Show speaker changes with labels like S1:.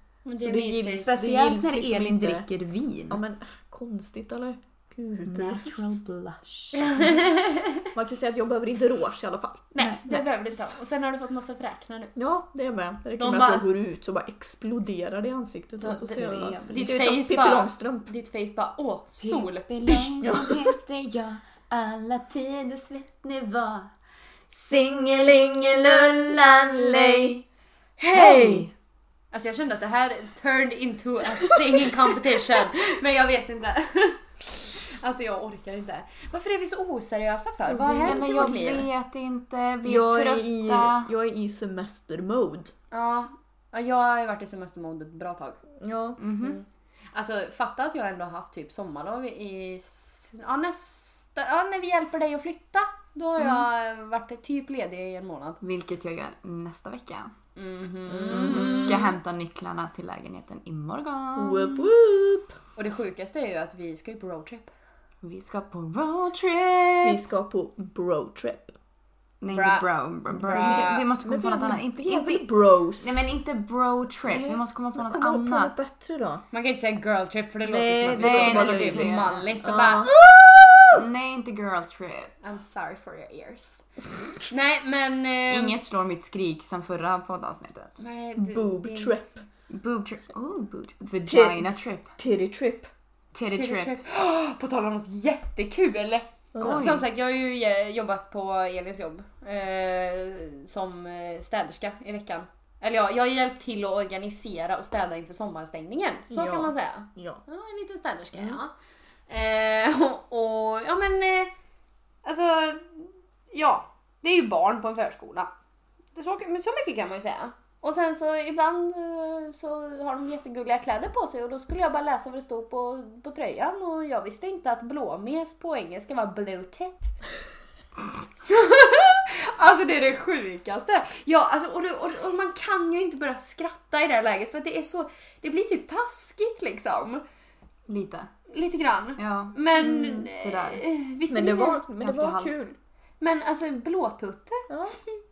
S1: Men
S2: Så
S1: är
S2: det
S1: mysigt.
S2: gills-
S3: Speciellt
S2: gills
S3: när
S2: liksom
S3: Elin
S2: inte.
S3: dricker vin.
S2: Ja men konstigt eller? Hud.
S3: Natural blush.
S2: Man kan säga att jag behöver inte rouge i alla fall.
S1: Nej, det behöver du inte ha. Och sen har du fått massa fräknar nu.
S2: Ja, det är med. Det räcker
S1: De
S2: med att jag
S1: bara-
S2: går ut så bara exploderar det i ansiktet. Och så
S3: Det-
S2: ser
S3: det
S2: jag
S3: är väl-
S2: det
S1: Ditt
S2: ser ut som
S1: face
S2: Pippi
S1: bara-
S2: Långstrump.
S1: Ditt face bara åh, sol.
S3: Pippi Långstrump heter jag, alla tiders vet ni vad.
S2: Singelingelullanlej. Hej!
S1: Alltså jag kände att det här turned into a singing competition. men jag vet inte. Alltså jag orkar inte. Varför är vi så oseriösa för? Vad har
S3: Nej,
S1: hänt
S3: men
S1: i
S3: jag
S1: vårt liv?
S3: vet inte, vi är
S2: Jag är,
S3: trötta.
S2: i, jag är i semestermode.
S1: Ja, ja, jag har ju varit i semestermode ett bra tag.
S2: Ja.
S1: Alltså fatta att jag ändå har haft typ sommarlov i... s- Ja, nästa, ja när vi hjälper dig att flytta. Då har jag varit typ ledig i en månad.
S3: Vilket jag gör nästa vecka.
S1: Mhm.
S2: Mm.
S3: Ska hämta nycklarna till lägenheten imorgon.
S2: Whoop, whoop.
S1: Och det sjukaste är ju att vi ska ju på roadtrip.
S3: Vi ska på roadtrip!
S2: Vi ska på brotrip.
S3: Nej,
S1: Bra.
S3: inte bro. bro, bro.
S1: Bra.
S3: Inte- Vi måste komma på
S2: vi
S3: något
S2: har
S3: annat.
S2: väl-
S3: Inte,
S2: vi har
S3: inte,
S2: väl bros. Eh,
S3: nej, men inte bro-trip. Vi måste komma på något
S2: Kom på
S3: annat.
S2: något bättre då.
S1: Man kan inte säga girltrip för det
S2: Nej,
S1: låter som att vi
S2: nej,
S1: ska
S2: det
S1: på
S2: låter
S1: typ
S3: så.
S1: Mallis och
S2: Ja. Ah.
S1: bara
S3: Nej, inte girl-trip.
S1: I'm sorry for your ears. nej men... eh,
S3: Inget slår mitt skrik sen förra poddavsnittet.
S1: Nej, du,
S2: Boob
S1: din
S2: trip.
S1: s-
S3: Boob-trip. Oh, boob Vagina-trip.
S2: Titty trip.
S1: Titty
S3: Teddy-trip.
S1: trip. Ah, På tal om något jättekul!
S3: Oj.
S1: Som sagt, jag har ju eh, jobbat på Elins jobb eh, som eh, städerska i veckan. Eller ja, jag har hjälpt till att organisera och städa inför sommarstängningen. Så
S2: Ja.
S1: kan man säga.
S2: Ja.
S1: Ja, en liten städerska ja. Eh, och, och ja men eh, alltså ja, det är ju barn på en förskola. Det är så, men så mycket kan man ju säga. Och sen så ibland eh, så har de jättegulliga kläder på sig och då skulle jag bara läsa vad det stod på, på tröjan och jag visste inte att blåmes på engelska var blue tit. Alltså det är det sjukaste! Ja, alltså, och, det, och, och man kan ju inte börja skratta i det här läget för att det är så, det blir typ taskigt liksom.
S3: Lite.
S1: Lite grann.
S3: Ja.
S1: Men
S3: sådär.
S1: eh, visst
S2: Mm, Men det var, men det
S3: Ganska
S2: var
S3: halvt.
S2: kul.
S1: Men alltså blåtutte?
S2: Ja.